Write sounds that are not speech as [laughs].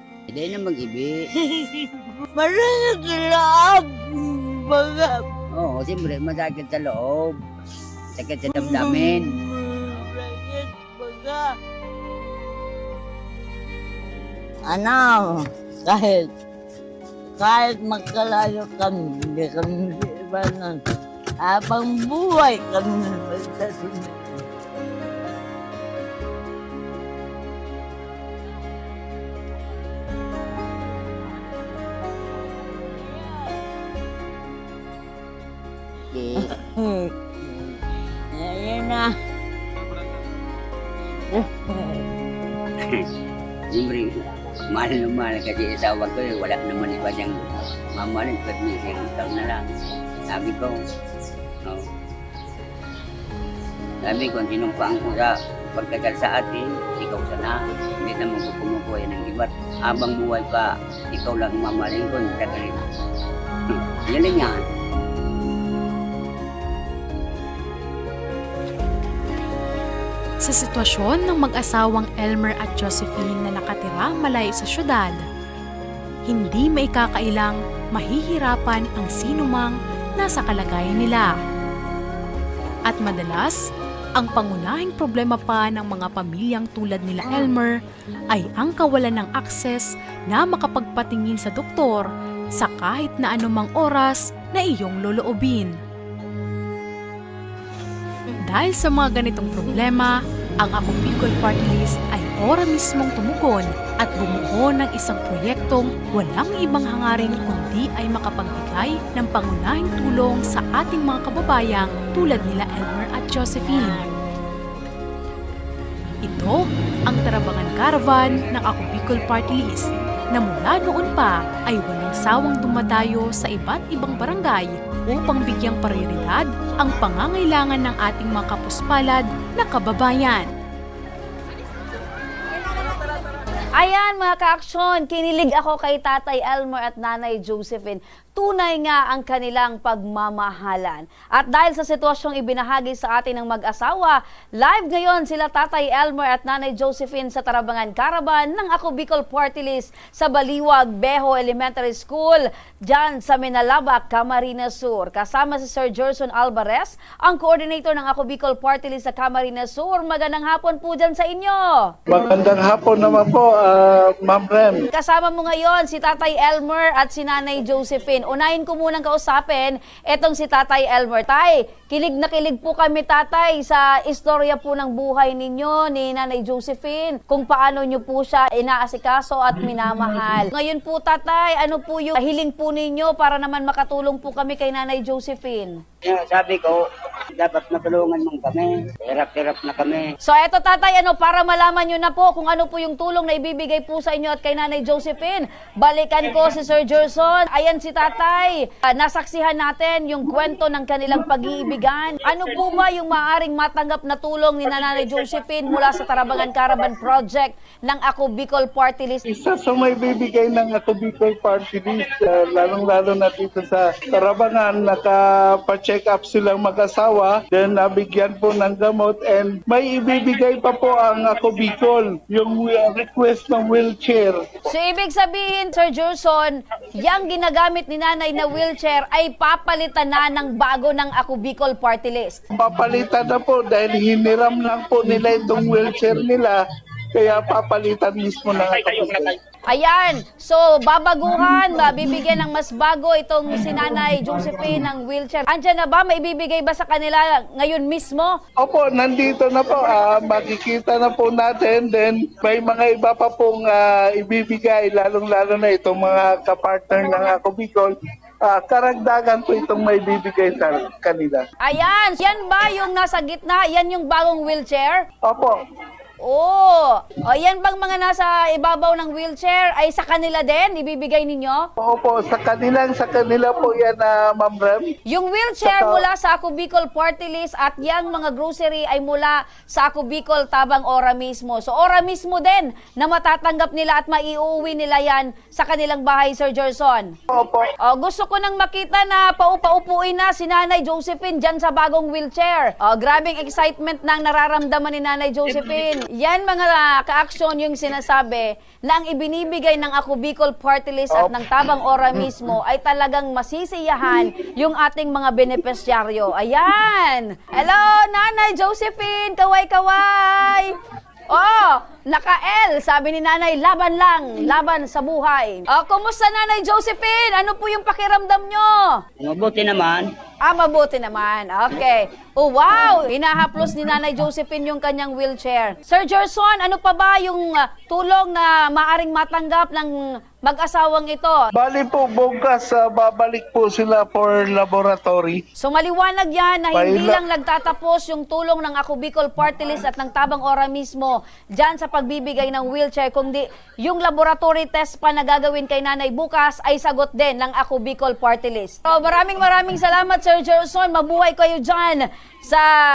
Hindi na mag-ibi. [laughs] Maraming sila. Mga. Oo, siyempre, masakit sa loob. Sakit sa damdamin. Ano, kahit kahit magkalayo kami, hindi kami ibanan. Habang buhay kami magsasunod. [laughs] Ayan na. Siyempre, mahal na mahal kasi asawa ko eh, wala naman iba siyang mamahalin, pwede niya siyang utang na lang. Sabi ko, no. Sabi ko, sinumpaan ko sa pagkasal sa atin, ikaw sana. Hindi naman ko kumukuha ng iba't habang buhay pa, ikaw lang mamahalin ko, rin. [laughs] Yan lang yan. Sa sitwasyon ng mag-asawang Elmer at Josephine na nakatira malayo sa syudad, hindi maikakailang mahihirapan ang sinumang nasa kalagayan nila. At madalas, ang pangunahing problema pa ng mga pamilyang tulad nila Elmer ay ang kawalan ng akses na makapagpatingin sa doktor sa kahit na anumang oras na iyong loloobin. Dahil sa mga ganitong problema, ang Ako Bicol Party List ay ora mismong tumugon at bumuo ng isang proyektong walang ibang hangarin kundi ay makapagbigay ng pangunahing tulong sa ating mga kababayang tulad nila Elmer at Josephine. Ito ang Tarabangan Caravan ng Ako Bicol Party List na mula noon pa ay walang sawang dumadayo sa iba't ibang barangay upang bigyang prioridad ang pangangailangan ng ating mga kapuspalad na kababayan. Ayan mga ka-aksyon, kinilig ako kay Tatay Elmer at Nanay Josephine. Tunay nga ang kanilang pagmamahalan. At dahil sa sitwasyong ibinahagi sa atin ng mag-asawa, live ngayon sila Tatay Elmer at Nanay Josephine sa Tarabangan Caravan ng Ako Bicol Party List sa Baliwag, Beho Elementary School, dyan sa Minalaba, Camarines Sur. Kasama si Sir Gerson Alvarez, ang coordinator ng Ako Bicol Party List sa Camarines Sur. Magandang hapon po dyan sa inyo. Magandang hapon naman po, Ma'am Rem. Kasama mo ngayon si Tatay Elmer at si Nanay Josephine. Unahin ko munang kausapin etong si Tatay Elmer. Tay, kilig na kilig po kami tatay sa istorya po ng buhay ninyo ni Nanay Josephine. Kung paano nyo po siya inaasikaso at minamahal. Ngayon po tatay, ano po yung hiling po ninyo para naman makatulong po kami kay Nanay Josephine? Kaya sabi ko, dapat matulungan mong kami. Hirap-hirap na kami. So eto tatay, ano, para malaman nyo na po kung ano po yung tulong na ibibigay po sa inyo at kay Nanay Josephine. Balikan ko si Sir Gerson. Ayan si tatay. Ah, nasaksihan natin yung kwento ng kanilang pag-iibigan. Ano po ba yung maaring matanggap na tulong ni Nanay Josephine mula sa Tarabangan Caravan Project ng Ako Bicol Party List? Isa sa may bibigay ng Ako Bicol Party List, ah, lalong-lalo na dito sa Tarabangan, naka-check up silang mag-asawa, then nabigyan po ng gamot, and may ibibigay pa po ang Ako Bicol, yung uh, request ng wheelchair. So ibig sabihin, Sir Gerson, yung ginagamit ni Nanay na wheelchair ay papalitan na ng bago ng Ako Bicol Party List. Papalitan na po dahil hiniram lang po nila itong wheelchair nila Kaya papalitan mismo ng ako bigay. Ayan, so babaguhan, mabibigyan ng mas bago itong si Nanay Josephine ng wheelchair. Andiyan na ba? May ibibigay ba sa kanila ngayon mismo? Opo, nandito na po. Ah, makikita na po natin. Then may mga iba pa pong ah, ibibigay, lalong-lalo na itong mga kapartner ng ako Bicol. Ah, karagdagan po itong may bibigay sa kanila. Ayan, yan ba yung nasa gitna? Yan yung bagong wheelchair? Opo, Oo. O yan bang mga nasa ibabaw ng wheelchair ay sa kanila din ibibigay ninyo? opo, sa kanilang, sa kanila po yan, na Ma'am Rem. Yung wheelchair Saka- mula sa Ako Bicol Party List at yung mga grocery ay mula sa Ako Bicol Tabang Ora mismo. So Ora mismo din na matatanggap nila at maiuwi nila yan sa kanilang bahay, Sir Gerson. Opo, O, gusto ko nang makita na paupa-upuin na si Nanay Josephine dyan sa bagong wheelchair. O, grabing excitement na nararamdaman ni Nanay Josephine. Yan mga uh, ka-aksyon yung sinasabi na ang ibinibigay ng Ako Bicol Party List at ng Tabang Ora mismo ay talagang masisiyahan yung ating mga benepisyaryo. Ayan! Hello, Nanay Josephine! Kaway-kaway! Oh, naka-L, sabi ni nanay, laban lang, laban sa buhay. Oh, kumusta nanay Josephine? Ano po yung pakiramdam nyo? Mabuti naman. Ah, mabuti naman. Okay. Oh, wow! Hinahaplos ni Nanay Josephine yung kanyang wheelchair. Sir Gerson, ano pa ba yung ah, tulong na maaring matanggap ng mag-asawang ito? bali po bukas ah, babalik po sila for laboratory. So maliwanag yan na hindi Paila- lang nagtatapos yung tulong ng Ako Bicol Party List at ng Tabang Ora mismo dyan sa pagbibigay ng wheelchair, kundi yung laboratory test pa na gagawin kay nanay bukas ay sagot din ng Ako Bicol Party List. So maraming maraming salamat Sir Gerson, mabuhay kayo dyan sa